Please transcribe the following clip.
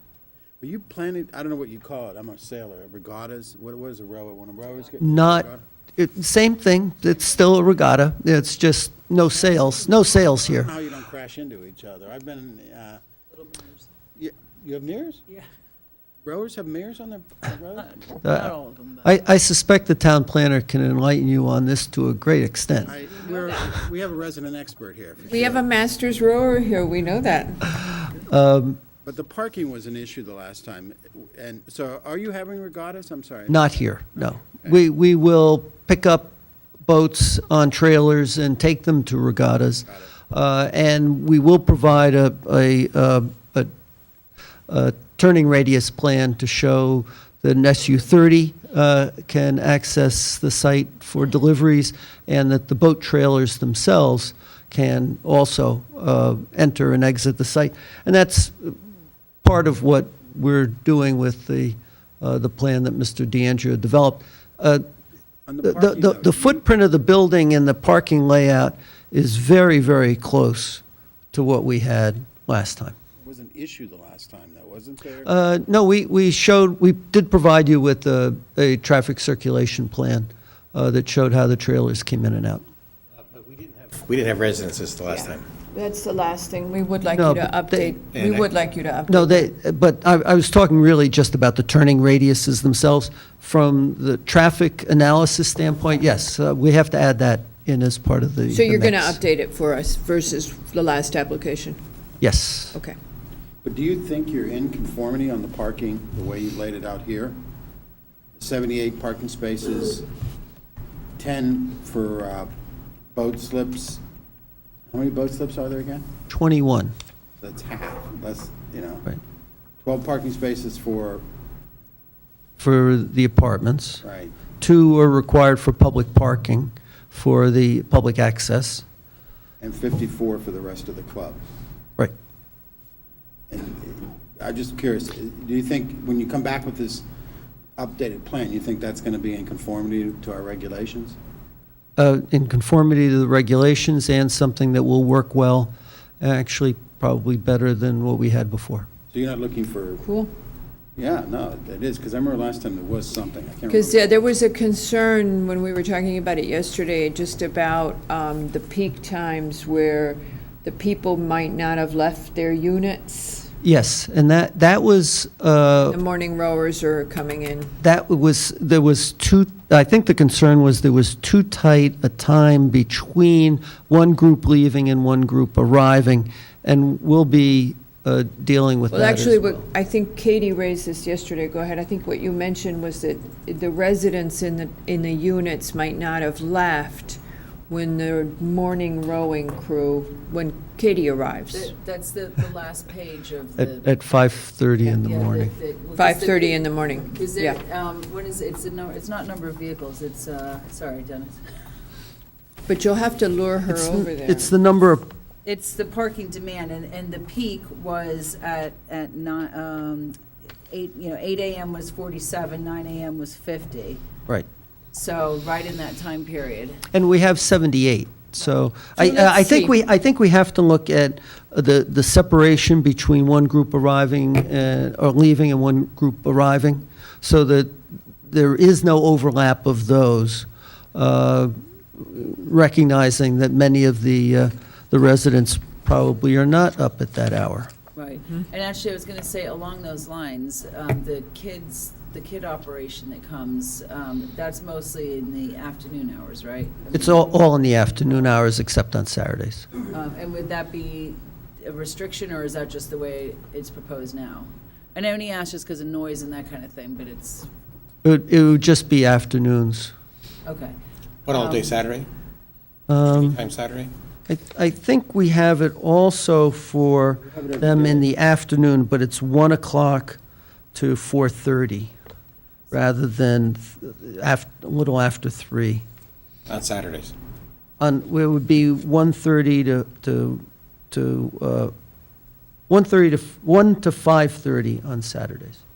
Were you planning, I don't know what you call it, I'm a sailor, regattas, what what is a rower, when a rower's get? Not, it- same thing, it's still a regatta, it's just no sails, no sails I here. don't know how you don't crash into each other, I've been, uh, you, you have mirrors? Yeah, Rowers have mirrors on their road? not all of them, but I, I suspect the town planner can enlighten you on this to a great extent. I, we're, we have a resident expert here, for We sure. have a master's rower here, we know that. but the parking was an issue the last time, and, so are you having regattas, I'm sorry? Not here, no. We, we will pick up boats on trailers and take them to regattas. Uh, And we will provide a, a, uh, a, a turning radius plan to show that an SU-30 uh, can access the site for deliveries and that the boat trailers themselves can also uh, enter and exit the site. And that's part of what we're doing with the, uh, the plan that Mr. DeAndrea developed. Uh, On The, the parking, the, the though, footprint of the building and the parking layout is very, very close to what we had last time. was an issue the last time, though, wasn't there? Uh, No, we, we showed, we did provide you with a, a traffic circulation plan uh, that showed how the trailers came in and out. We didn't have residences the last time. That's the last thing, we would like No, you to but they- update, we And I- would like you to update. No, they, but I, I was talking really just about the turning radiuses themselves. From the traffic analysis standpoint, yes, uh, we have to add that in as part of the. So you're the going to mix. update it for us versus the last application? Yes. Okay. But do you think you're in conformity on the parking, the way you laid it out here? 78 parking spaces, 10 for uh, boat slips. How many boat slips are there again? 21, That's half, less, you know. right, 12 parking spaces for, for the apartments. right, Two are required for public parking, for the public access. and 54 for the rest of the club. Right. And uh, I'm just curious, do you think, when you come back with this updated plan, you think that's going to be in conformity to our regulations? uh, in conformity to the regulations and something that will work well, actually probably better than what we had before. So you're not looking for Cool. Yeah, no, it is, because I remember last time there was something, I can't remember. Because there was a concern when we were talking about it yesterday, just about um, the peak times where the people might not have left their units. Yes, and that, that was, uh, The morning rowers are coming in. that was, there was too, I think the concern was there was too tight a time between one group leaving and one group arriving, and we'll be uh, dealing with that Well, as actually, what, well. I think Katie raised this yesterday, go ahead, I think what you mentioned was that the residents in the, in the units might not have left when the morning rowing crew, when Katie arrives, that- that's the, the last page of At, the. at 5:30 in the yeah, morning. the- the- well, 'cause the- 5:30 in the morning, Is there, yeah. um, what is, it? it's a, no- it's not number of vehicles, it's, uh, sorry, Dennis. But you'll have to lure her It's- over there. It's the number of It's the parking demand, and, and the peak was at, at nine, um, eight, you know, eight AM was forty-seven, nine AM was fifty. Right. So right in that time period. And we have 78, so I, So let's I think see. we, I think we have to look at the, the separation between one group arriving, uh, or leaving and one group arriving, so that there is no overlap of those, uh, recognizing that many of the, uh, the residents probably are not up at that hour. Right. Mm-hmm. And actually, I was going to say, along those lines, um, the kids, the kid operation that comes, um, that's mostly in the afternoon hours, right? I It's mean, all, all in the afternoon hours, except on Saturdays. um, And would that be a restriction, or is that just the way it's proposed now? And I only ask just because of noise and that kind of thing, but it's, It would, it would just be afternoons. okay. What all day Um, Saturday? Um, Time Saturday? I, I think we have it also for them in the afternoon, but it's 1 o'clock to 4:30, rather than th- af, a little after 3. On Saturdays. On, it would be 1:30 to, to, to, uh, 1:30 to, f- 1 to 5:30 on Saturdays.